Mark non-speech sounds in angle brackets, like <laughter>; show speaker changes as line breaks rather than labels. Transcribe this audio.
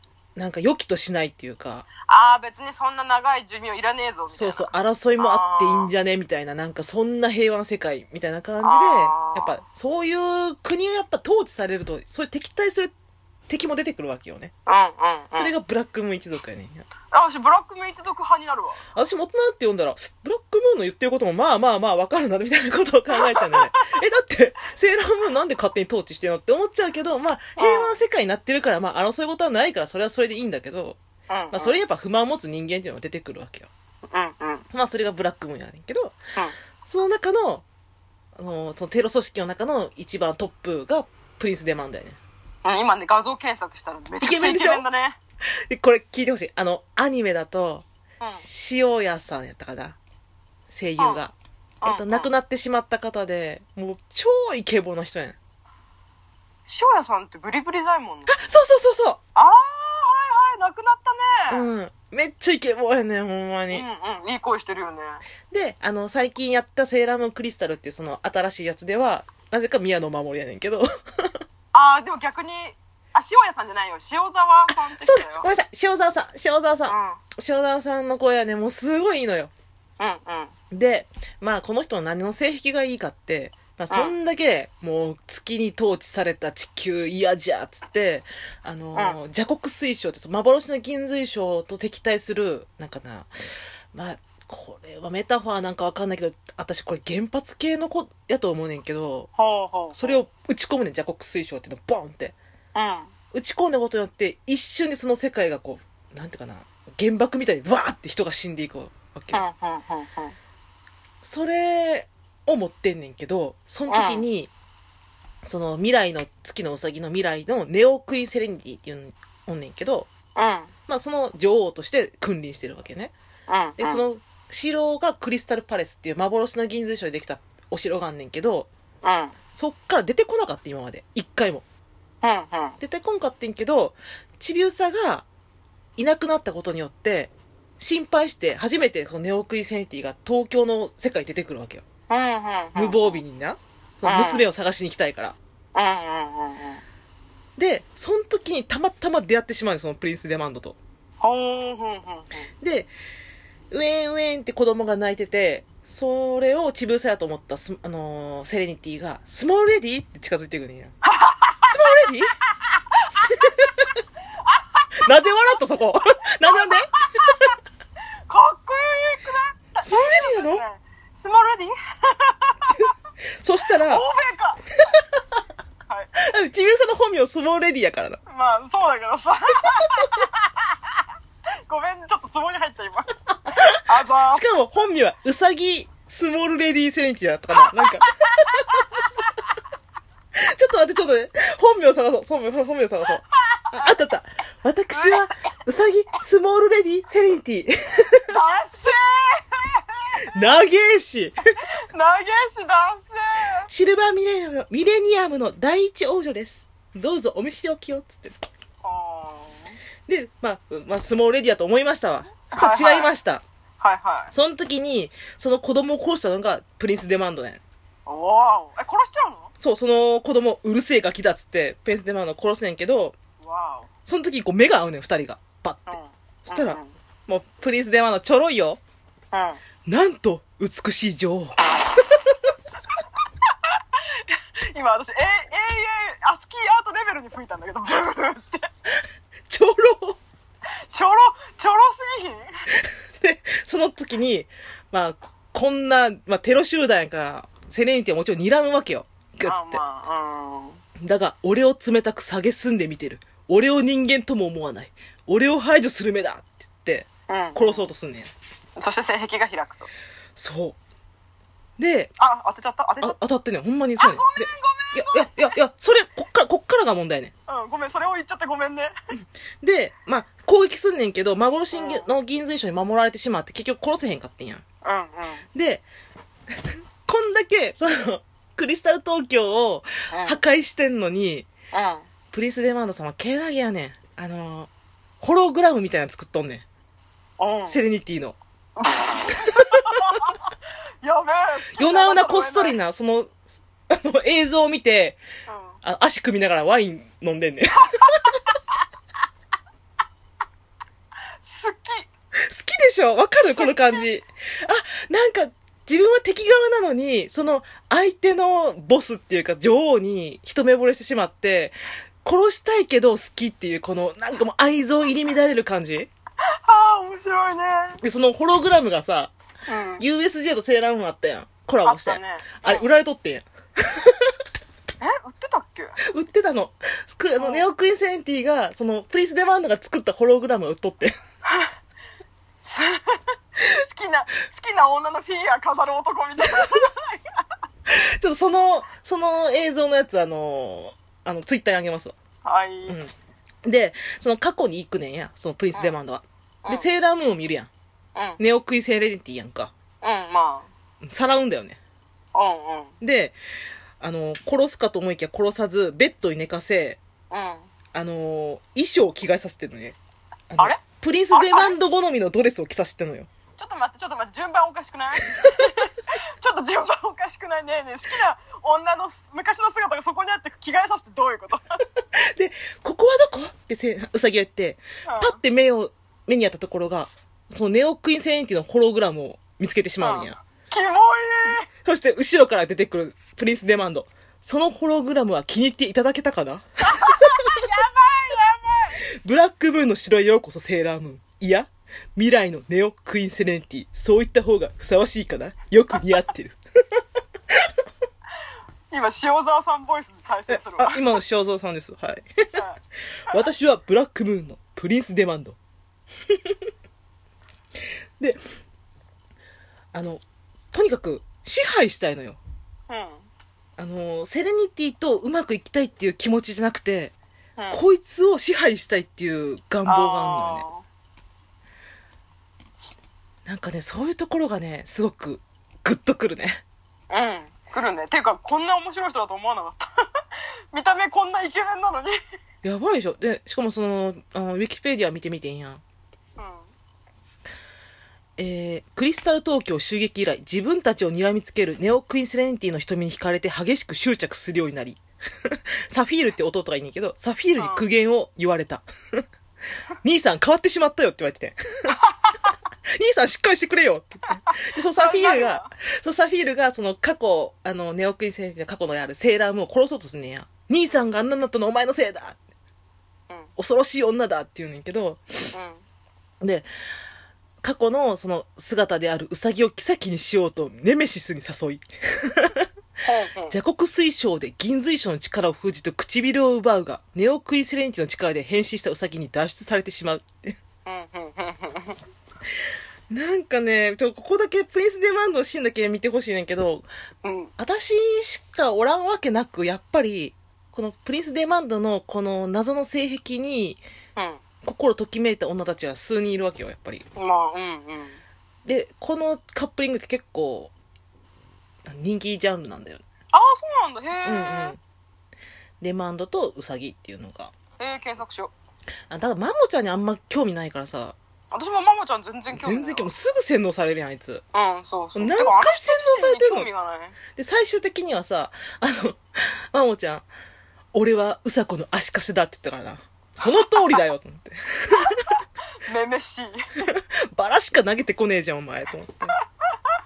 なんか良きとしないっていうか、
あー、別にそんな長い寿命いらねえぞ、みたいな。
そうそう、争いもあっていいんじゃねみたいな、なんかそんな平和な世界みたいな感じで、
あ
やっ
ー
ぱそういう国がやっぱ統治されると、そういう敵対する敵も出てくるわけよね。
うんうん、うん。
それがブラックムーン一族やねん。
あ、私、ブラックメイ一族派になるわ。
私も大人になって読んだら、ブラックムーンの言ってることもまあまあまあわかるな、みたいなことを考えちゃうんだよね。 <laughs> え、だって、セーラームーンなんで勝手に統治してんのって思っちゃうけど、まあ、平和な世界になってるから、まあ争い事はないから、それはそれでいいんだけど、
うん、うん。
まあ、それにやっぱ不満を持つ人間っていうのが出てくるわけよ。
うん、うん、うん。
まあ、それがブラックムーンやねんけど、その中の、あのーそのテロ組織の中の一番トップがプリンス・デマンだよね。
うん、今ね、画像検索したらめちゃくちゃイケメンだね。
で、これ聞いてほしい。あの、アニメだと、
うん。
塩屋さんやったかな声優が。
うん
えっと、亡くなってしまった方で、もう超イケボな人やねん。
塩屋さんってブリブリ左衛門の。
そうそうそうそ
あー、はいはい、亡くなった
う
ね。
うん。めっちゃイケボやねん、ほんまに。
うん、うん、いい声してるよね。
で、あの、最近やったセーラームーンクリスタルっていうその新しいやつでは、なぜか宮野真守やねんけど。
あー、でも逆に、あ、塩屋さんじゃないよ。塩沢さんって
そう
人だ
で
よ
す。ご。めんなさい。塩沢さん、塩沢さん。塩沢さんの声はね、もうすごいいいのよ。
うん、うん、うん。
で、まあ、この人の何の性癖がいいかって、まあ、そんだけ、もう、月に統治された地球嫌じゃっつって、あのー蛇国水晶って、その幻の銀水晶と敵対する、なんかな、まあ、これはメタファーなんかわかんないけど、私これ原発系の子やと思うねんけど、
ほうほう。
それ。を打ち込むねん、蛇国水晶っていうの、ボンって。
うん。
打ち込んだことによって一瞬でその世界がこうなんていうかな原爆みたいにわーって人が死んでいくわけ
うん、
よ、
うん、うん、うん。
それを持ってんねんけどその時に、その未来の月のうさぎの未来のネオクイーンセレニティっていうのおんねんけど、
うん、
まあ、その女王として君臨してるわけね
うん。
でそ、の城がクリスタルパレスっていう幻の銀髄章でできたお城があんねんけど
うん、うん、
そっから出てこなかった今まで一回も
うん。
出てこんかってんけど、チビウサがいなくなったことによって、心配して初めてそのネオクイセニティが東京の世界に出てくるわけよ。
うん、うん。
無防備にな。その娘を探しに行きたいから。
うん。うん、うん、うん、うん。
で、その時にたまたま出会ってしまうのそのプリンス・デマンドと。
ほうほうほうほう。
で、ウェーンウェーンって子供が泣いてて、それをチビウサやと思ったス、あのーセレニティが、スモールレディって近づいてくるんや。スモー <laughs> ルレディなぜ笑ったそこ <laughs> な、なんで
かっこいいくない
スモールレディなの
スモールディ
そしたら
欧、米か
みを相撲レディやからな。
まあ、そうだけどさ。ごめん、ちょっとツボに入った、今。あざ
しかも本名はうさぎスモールレディーセレンティだったかな。なんか。 <laughs> ちょっと待って、ちょっとね。本名探そう。本名、本名探そう。ああったあった。私はうさぎスモールレディーセレンティ。 <laughs>
ー。男性
長えし。
投げし男性
シルバーミレニアムのミレニアムの第一王女です。どうぞお見知りおきを。つって。
あ
で、まあ、うんまあ、スモールレディだと思いましたわ。そしたら違いました。
ーはいはい。
その時に、その子供を殺したのがプリンスデマンドね。
わーお。え、殺しちゃうの
そう、その子供うるせえガキだっつって、プリンスデマンドを殺すねんけど、
わ
その時こう目が合うねん、二人が。パッ
ー
て。
お。うん。
そしたら
うんうん。
もう、プリンスデマンドちょろいよ。
うん
なんと、美しい女王。
今私、え、え、え、アスキーアートレベルに吹いたんだけど、 <laughs> ブーって。
ちょろ
ちょろ、ちょろすぎひん
で、その時に、まあ、こんな、まあ、テロ集団やから、セレニティはもちろん睨むわけよ。グ
あ
ッて。
まあ、うん。
だが、俺を冷たく下げすんで見てる。俺を人間とも思わない。俺を排除する目だって言って、
うん、
殺そうとすんねん。
そして性癖が開くと
そう。で、
あ当てちゃった当てちゃっ
<laughs> あ、当たってんねんほんまにそうやねん。でいや、いや、いや、いや、それ、こっから、こっからが問題ね
たうんごめんそれを言っちゃってごめんね
ん。で、まあ、攻撃すんねんけど、幻の銀髄書に守られてしまって、結局殺せへんかってんやん。
うんうん
で、 <laughs> こんだけ、その、クリスタル東京を破壊してんのに、
うん
プリンス・デマンド様、けなげやねん。あのー、ホログラムみたいなの作っとんね
うん
ん。セレニティの。
やべえ
夜な夜なこっそりな、その、あの、映像を見て、
う
あ足組みながらワイン飲んでんねん。好
ん好き
きでしょわかるこの感じ。あ、なんか、自分は敵側なのに、その、相手のボスっていうか、女王に一目惚れしてしまって、殺したいけど好きっていう、この、なんかもう愛憎入り乱れる感じ
ああ面白いね
で、そのホログラムがさ、
うん
USJ とセーラームーンあったやん。コラボして。
あ
あ,、
ったね
れ、売られとってんやん。
え売ってたっけ
売ってたの。くあ
う
の、
ん
ネオクインセレンティが、その、プリンス・デマンドが作ったホログラムが売っとってん。
好きな好きな女のフィギュア飾る男み
<laughs>
たいな
ちょっとその、その映像のやつ、あの、あの、ツイッターにあげますわ。
はい、
うん。で、その過去に行くねんや、そのプリンス・デマンドは。
うん
で、セーラームーンを見るやん。
うん
ネオクイ・セレンティやんか。
うんま
さらうんだよね。
あうんうん
で、あの、殺すかと思いきや殺さず、ベッドに寝かせ、
うん
あの、衣装を着替えさせてるのね。の
あれ
プリンス・デマンド好みのドレスを着させてるのよ。
ちょっと待って、ちょっと待って、順番おかしくない <laughs> ちょっと順番おかしくないねえねえ好きな女の昔の姿がそこにあって着替えさせてどういうこと、
で、ここはどこってせうさぎが言って、パッて目を、目にあったところが、そのネオクインセレンティのホログラムを見つけてしまうんや。
キモい
そして後ろから出てくるプリンスデマンド。そのホログラムは気に入っていただけたかな <laughs> ブラックムーンの城へようこそセーラームーン。いや、未来のネオ・クイーン・セレンティ。そういった方がふさわしいかなよく似合ってる。
今塩沢さんボイスで再生するわ
あ、今の塩蔵さんです。はい。
はい
私はブラックムーンのプリンス・デマンド。 <laughs> で、あの、とにかく支配したいのよ。
うん
あの、セレニティとうまくいきたいっていう気持ちじゃなくて、
うん
こいつを支配したいっていう願望があるのよね。なんかね、そういうところがね、すごくグッとくるね。
あーうん来るねっていうかこんな面白い人だと思わなかった <laughs> 見た目こんなイケメンなのに
やばいでしょ。で、しかもその、あのウィキペディア見てみてんやん。
うん
えー、クリスタル東京襲撃以来、自分たちを睨みつけるネオ・クイーン・セレニティの瞳に惹かれて激しく執着するようになり、 <laughs> サフィールって弟がいいねんけど、サフィールに苦言を言われた。兄さん変わってしまったよって言われて
<laughs>
て。兄さんしっかりしてくれよって言って。でそのサフィールが、そうサフィールがその過去、あの、ネオ・クイーン・セレニティの過去のあるセーラームーンを殺そうとすんねんや。兄さんがあんなになったのお前のせいだ
うん
恐ろしい女だって言うねんけど、
うん
で、過去のその姿であるウサギを妃にしようとネメシスに誘い、
ほうほう
蛇国水晶で銀水晶の力を封じて唇を奪うが、ネオクイセレニティの力で変身したウサギに脱出されてしまうって。
うんうんうんうん
なんかね、ちょここだけプリンスデマンドのシーンだけ見てほしいねんけど、
うん
私しかおらんわけなく、やっぱり、このプリンスデマンドのこの謎の性癖に
うん
心ときめいた女たちが数人いるわけよ、やっぱり。
まあうんうん
で、このカップリングって結構人気ジャンルなんだよね。
ああそうなんだ
う
へ
んう
え、
ん。デマンドとウサギっていうのが。
えー、検索しよう
あただマモちゃんにあんま興味ないからさ
私もママちゃん全然興味ない
全然興味すぐ洗脳されるやんあいつ
うんそうそう
何回
てかあの人
洗脳されてんの
興味がない
で最終的にはさあのマモちゃん俺はうさこの足かせだって言ったからなその通りだよと
<laughs>
思って
めめしい
バラしか投げてこねえじゃんお前と思って